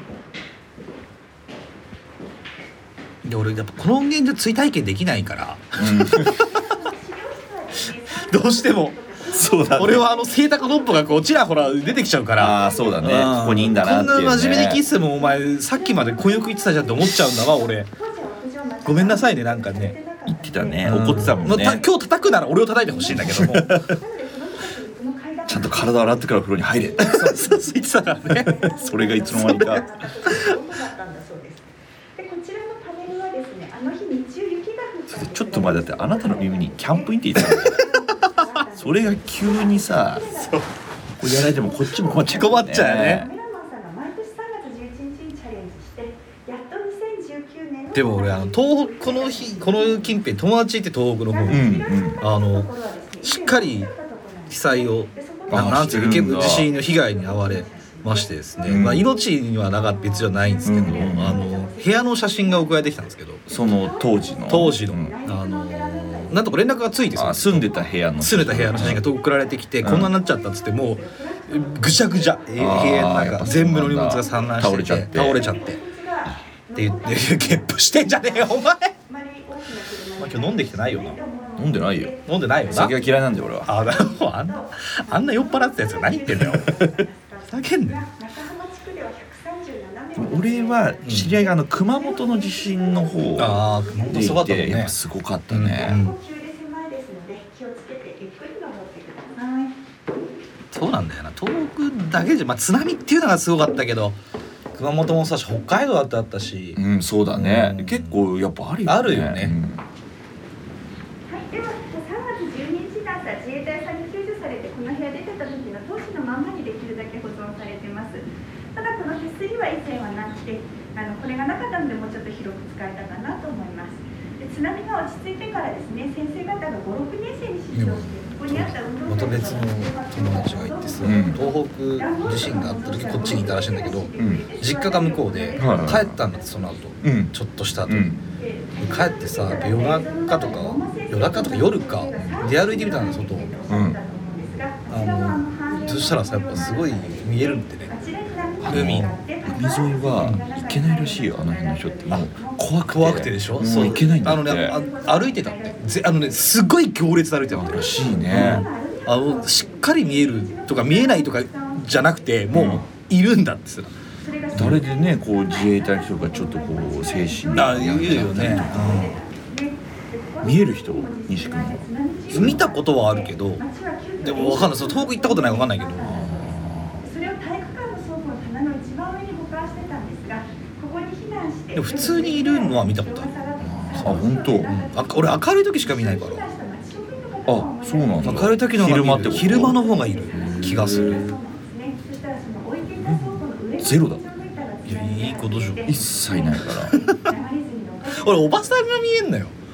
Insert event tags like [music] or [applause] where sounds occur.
で俺やっぱこの音源じゃ追体験できない [laughs] からどうしてもそうだね俺はあのセイタカノッポがこうちらほら出てきちゃうからああそうだねうんここにいいんだなっていう、ね、こんな真面目に聞いててもお前さっきまでこよく言ってたじゃんって思っちゃうんだわ俺ごめんなさいねなんかね言ってたねうん怒ってたもまんあたね今日叩くなら俺を叩いてほしいんだけども [laughs] ちゃんと体洗ってから風呂に入 [laughs] [laughs] れそうそう言ってたからねそれがいつの間にかちょっと前だってあなたの耳にキャンプインって言ってたの [laughs] それが急にさこれやられてもこっちも困っちゃうから困っちゃうよねでも俺あの東北この日この近辺友達いて東北の方、うんうんあのしっかり被災をなあなんていしうてるんだの地震の被害に遭われましてですね、うんまあ、命にはなか別じゃないんですけど、うんうんあの部屋の写真が送られてきたんですけどその当時の当時の、うんあのなんとか連絡がついてあ住んでた部屋の住んでた部屋の写真が送られてきて、こんなになっちゃったっつってもうぐちゃぐちゃえ部屋のあーやっ中ぱそう全なんだ部の荷物が散乱してて倒れちゃって倒れちゃってって言って「ゲップしてんじゃねえよお前!」まあ今日飲んできてないよな飲んでないよ飲んでないよな酒が嫌いなんだよ俺はあなあんなあんな酔っ払ってたやつが何言ってんだよふざけんなよ俺は知り合いがあの熊本の地震の方あー熊で本すごかいったもんてねやっぱすごかったうんうねんそうなんだよな東北だけじゃ、まあ、津波っていうのがすごかったけど熊本もさ北海道だってあったし、うんそうだねうん結構やっぱあるよねあるよねうんはい、では3月12日の朝自衛隊さんに救助されてこの部屋出てた時の当時のまんまにできるだけ保存されてますただこの手すりは以前はなくてあのこれがなかったのでもうちょっと広く使えたかなと思いますで津波が落ち着いてからですね先生方が56年生に指導してここにあった運動また別の友達がいてさ、うん東北地震があった時こっちにいたらしいんだけど、ん実家が向こうで、はいはいはい帰ったんだってその後、うんちょっとした後、うん帰ってさ夜中とか夜中とか夜か出歩いてみたんだ外をうんあのそしたらさやっぱすごい見えるんでね海海海沿いは行けないらしいよあの辺の人ってもう怖くて怖くてでしょ、もう行けないんだあっのてねあ歩いてたってぜあのねすごい行列で歩いてたのらしいねあのしっかり見えるとか見えないとかじゃなくてもういるんだってさ、誰でねこう自衛隊の人がちょっとこう精神あいるよね、見える人西君もうん見たことはあるけどでも分かんないその遠く行ったことないか分かんないけどそれを体育館の倉庫の棚の一番上に保管してたんですがここに避難してでも普通にいるのは見たことあるあ本当あ俺明るい時しか見ないからあそうなんだ明るい時の方が昼間見っるてこと昼間の方がいる気がするゼロだいやいいことじゃん一切ないから [laughs] 俺おばさんが見えんのよ